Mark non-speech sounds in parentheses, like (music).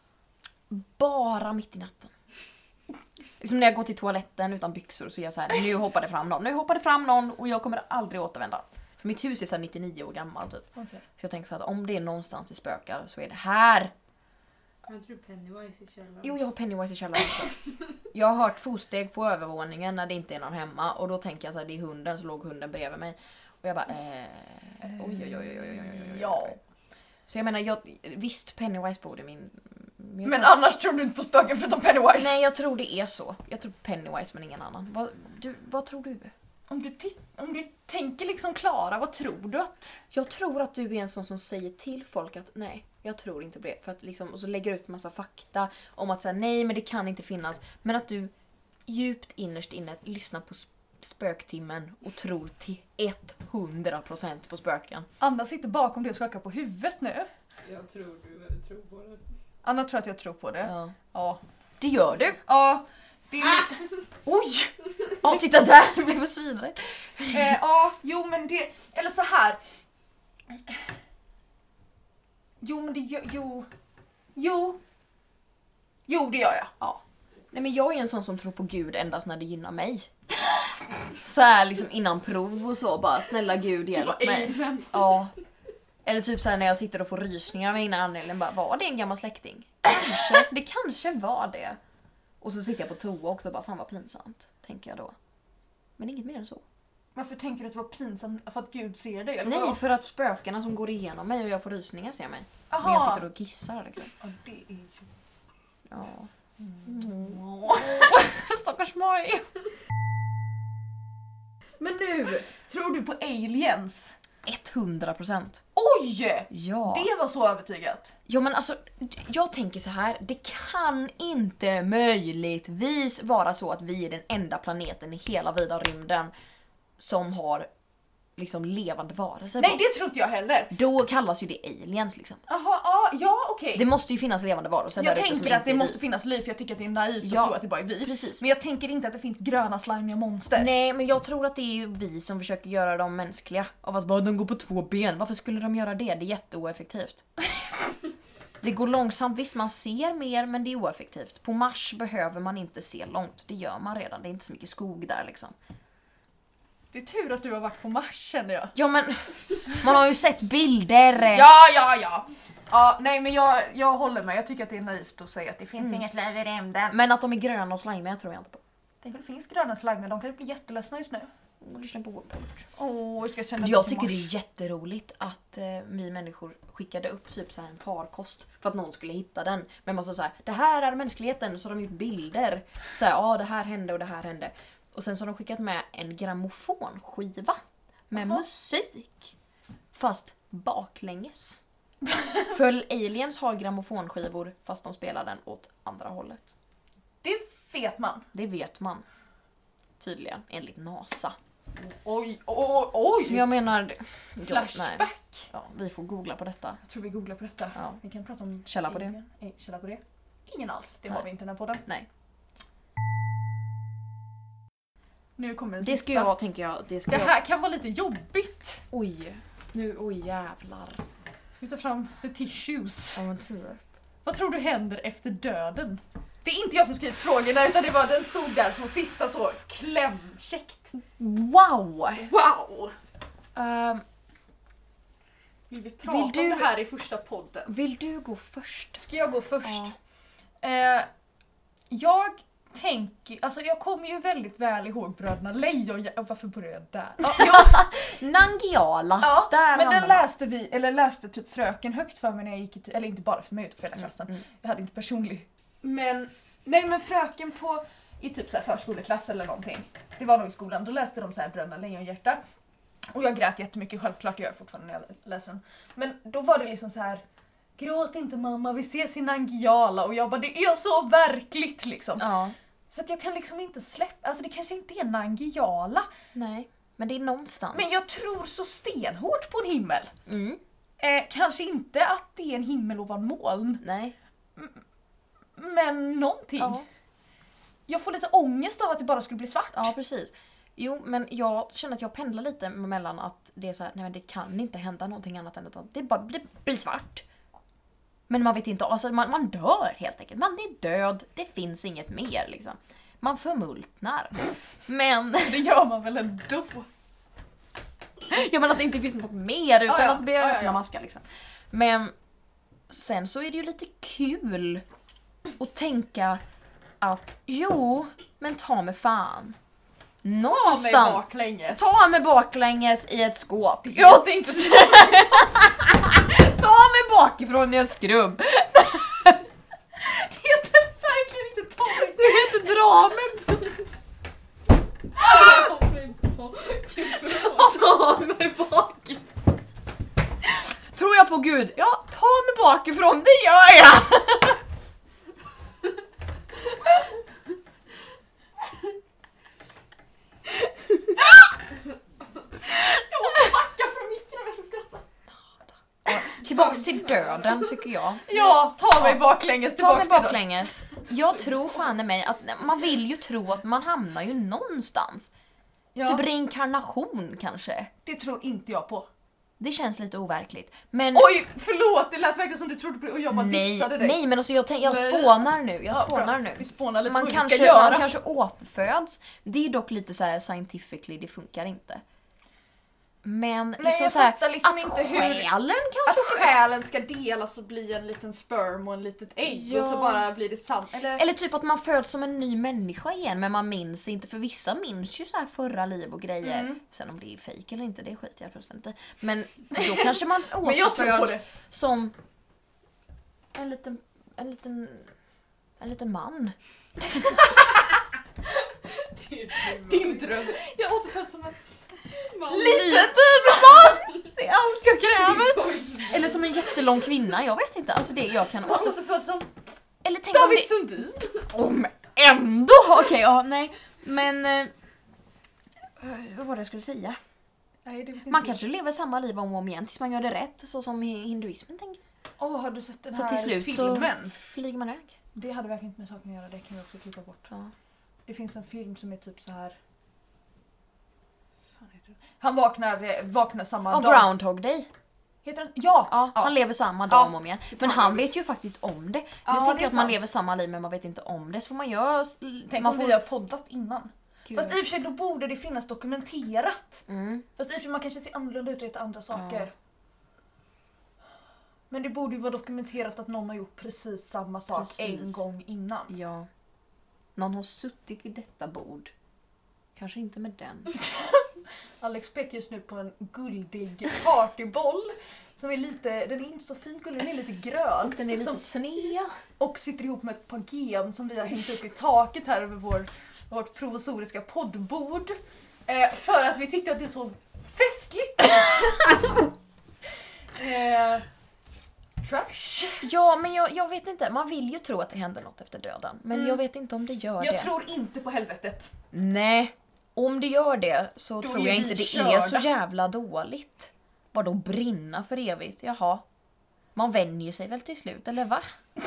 bara mitt i natten. Liksom när jag går till toaletten utan byxor så är jag så här, nu hoppar det fram någon, nu hoppar det fram någon och jag kommer aldrig återvända. För mitt hus är så här 99 år gammalt typ. Så jag tänker så här att om det är någonstans det spökar så är det här. Har inte du Pennywise i källaren? Jo, jag har Pennywise i källaren också. Jag har hört fotsteg på övervåningen när det inte är någon hemma och då tänker jag så här, det är hunden, så låg hunden bredvid mig. Och jag bara eh, oj, oj, oj, oj, oj, oj, oj, oj. Ja. Så jag menar, jag, visst Pennywise bor i min... jag Men tror- annars tror du inte på spöken förutom Pennywise? Nej, jag tror det är så. Jag tror Pennywise men ingen annan. Vad, du, vad tror du? Om du, titt- om du tänker liksom Klara, vad tror du att... Jag tror att du är en sån som säger till folk att nej, jag tror inte på det. För att liksom, och så lägger ut massa fakta om att säga nej, men det kan inte finnas. Men att du djupt innerst inne lyssnar på sp- spöktimmen och tror till 100% på spöken. Anna sitter bakom dig och skakar på huvudet nu. Jag tror du tror på det. Anna tror att jag tror på det. Ja. Ah! Ja. Det gör du! Ja. Det är Oj! Ja, titta där! Jag blev svinrädd. Eh, ja, jo men det... Eller så här. Jo men det... gör- Jo. Jo. Jo det gör jag. Ja. Nej men jag är ju en sån som tror på gud endast när det gynnar mig. Så här liksom innan prov och så bara snälla gud hjälp mig. Ja. Eller typ såhär när jag sitter och får rysningar av ena anledningen bara var det en gammal släkting? Kanske, det kanske var det. Och så sitter jag på toa också och bara fan vad pinsamt. Tänker jag då. Men inget mer än så. Varför tänker du att det var pinsamt för att Gud ser dig? Eller Nej vadå? för att spökena som går igenom mig och jag får rysningar ser mig. Men jag Jaha. sitter och kissar. liksom. Ja, det är ju... Ja. Mm. Åh. (laughs) Stackars Maj. Men nu! Tror du på aliens? 100%. Oj! Ja. Det var så övertygat. Ja men alltså, jag tänker så här. Det kan inte möjligtvis vara så att vi är den enda planeten i hela vida rymden som har liksom levande varelser. Nej på. det tror inte jag heller. Då kallas ju det aliens liksom. Jaha, ja, ja okej. Det måste ju finnas levande varelser Jag där ute som tänker att inte det är måste vi. finnas liv för jag tycker att det är naivt Ja. att tro att det bara är vi. Precis. Men jag tänker inte att det finns gröna slimiga monster. Nej men jag tror att det är ju vi som försöker göra dem mänskliga. Av att bara de går på två ben, varför skulle de göra det? Det är jätteoeffektivt. Det går långsamt, visst man ser mer men det är oeffektivt. På Mars behöver man inte se långt, det gör man redan. Det är inte så mycket skog där liksom. Det är tur att du har varit på Mars känner jag. Ja men, man har ju sett bilder! Ja, ja, ja! Ja, nej men jag, jag håller med. Jag tycker att det är naivt att säga att det Mm. finns inget liv i rymden. Men att de är gröna och slimiga tror jag inte på. Tänk om det finns gröna slimer, de kan ju bli jätteledsna just nu. Och lyssna på vår podd. Åh, jag ska känna Jag tycker det är jätteroligt att eh, vi människor skickade upp typ så här en farkost för att någon skulle hitta den. Med massa så här, det här är mänskligheten, så har de gjort bilder. Så här, ja det här hände och det här hände. Och sen så har de skickat med en grammofonskiva med musik. Fast baklänges. (laughs) för aliens har grammofonskivor fast de spelar den åt andra hållet. Det vet man. Det vet man. Tydligen, enligt NASA. Oj, oj, oj! Som jag menar... ja, nej. Flashback! Ja, vi får googla på detta. Jag tror vi googlar på detta. Ja. Vi kan prata om... Källa på det. Ingen, eh, källa på det. Ingen alls, det Nej. har vi inte i den här podden. Nej. Nu kommer den Det sista. ska jag, tänker jag, det ska Det jag... här kan vara lite jobbigt. Oj! Nu, oj jävlar. Ska vi ta fram the tissues? Äventyr. Vad tror du händer efter döden? Det är inte jag som skrivit frågorna utan det var den stod där som sista så klämkäckt. Wow! Wow! Ehm, Vill vi prata Vill du- om det här i första podden? vill du gå först? Ska jag gå först? Eh, jag tänker, alltså jag kommer ju väldigt väl ihåg Bröderna Lejon. Jag, varför började jag där? Ja, jag, Nangiala! Ja, Där men hamnar den man. läste vi, eller läste typ fröken högt för mig när jag gick i, ty- eller inte bara för mig utan för hela klassen. mm. Jag hade inte personlig. Men, nej men fröken på, i typ så här förskoleklass eller någonting. Det var nog i skolan, då läste de så här Bröderna Lejonhjärta. Och jag grät jättemycket, självklart det gör jag fortfarande när jag läser den. Men då var det liksom så här Gråt inte mamma, vi ses i Nangiala och jag bara det är så verkligt liksom. Ja, Så att jag kan liksom inte släppa, alltså det kanske inte är Nangiala. nej. Men det är någonstans. Men jag tror så stenhårt på en himmel. Mm, Eh, kanske inte att det är en himmel ovan moln, nej. Mm. men någonting. Ja. Jag får lite ångest av att det bara skulle bli svart. ja, precis. Jo, men jag känner att jag pendlar lite mellan att det är så här, nej men det kan inte hända någonting annat än att det bara det blir svart. Men man vet inte, alltså man, man dör helt enkelt. Man är död, det finns inget mer liksom. Man förmultnar. Men... (laughs) (laughs) Det gör man väl ändå? Ja men att det inte finns något mer utan Ja, ja. att bli Ja, ja, öppna ja. maskar liksom. Men sen så är det ju lite kul att tänka att jo, men ta mig fan. Mig Någonstans. baklänges. Ta mig baklänges i ett skåp. Jag hade inte (laughs) ta mig bakifrån i en (laughs) skrubb. Jag kan verkligen inte ta mig. Du kan inte dra mig Ta mig bakifrån. Tror jag på Gud? Ja, ta mig bakifrån, det gör jag! Jag måste backa från micken om jag ska skratta. Tillbaks till döden tycker jag. Ja, ta mig baklänges Ta mig tillbaks till baklänges. Jag tror fan i mig att man vill ju tro att man hamnar ju någonstans. Ja, Typ Mm. reinkarnation kanske. det tror inte jag på. Det känns lite overkligt. Men Oj, förlåt! Det lät verkligen som du trodde på det och jag bara nej, dissade dig. nej men alltså jag, tänk, jag Nej. spånar nu. Jag Ja, bra. spånar nu. Vi spånar lite Man på hur vi kanske, ska göra. man kanske återföds. Det är dock lite så här scientifically, det funkar inte. Men Nej, liksom jag så här, fattar liksom att inte hur- själen Att kanske... själen ska delas och bli en liten sperm och en litet ägg och så Ja. bara blir det samma. Eller, Eller typ att man föds som en ny människa igen men man minns inte för vissa minns ju så här förra liv och grejer. Mm. Sen om det är fejk eller inte det skiter jag fullständigt i. Men då kanske man (laughs) Men jag tror på återföds det. som en liten, en liten, en liten man. Din dröm. Jag återföds som en... Liten typ! man! (laughs) Det är allt jag kräver! Eller som en jättelång kvinna, jag vet inte. Alltså det jag kan Jag återfödas. återföds som Eller tänk om det... David Sundin. Om ändå! Okej, ja, nej. Men... Eh, vad var det jag skulle säga? Nej, det vet Man kanske lever samma liv om och om igen tills man gör det rätt, så som hi- hinduismen tänker. Åh, har du sett den Så här till slut filmen? så flyger man iväg. Det hade verkligen inte med saken att göra, det kan vi också klippa bort. Ja. Det finns en film som är typ så här. Fan heter den? Han vaknar, eh, vaknar samma Och dag. Groundhog Day. Heter den? Ja! Ja, Ja. Han lever samma Ja. dag om och om igen. Men vad han roligt. vet ju faktiskt om det. Ja, jag det tänker är att man sant. lever samma liv men man vet inte om det. Så får man göra... Tänk man om får, vi har poddat innan. Gud. Fast i och för sig då borde det finnas dokumenterat. mm. Fast i och för sig man kanske ser annorlunda ut och heter andra saker. Men det borde ju vara dokumenterat att någon har gjort precis samma sak Precis. en gång innan. Ja. Någon har suttit vid detta bord. Kanske inte med den. Alex pekar just nu på en guldig partyboll. Som är lite, den är inte så fin gullig, den är lite grön. Och den är lite som, sned. och sitter ihop med ett par gem som vi har hängt upp i taket här över vår, vårt provisoriska poddbord. Eh, för att vi tyckte att det såg festligt (laughs) ut. eh, trash. Ja, men jag, jag vet inte. Man vill ju tro att det händer något efter döden. Men jag vet inte om det gör det. Mm. Jag tror inte på helvetet. Nej. Om det gör det så Då tror är jag vi inte det är körda. så jävla dåligt. Vadå brinna för evigt? Jaha. Man vänjer sig väl till slut, eller (laughs) va?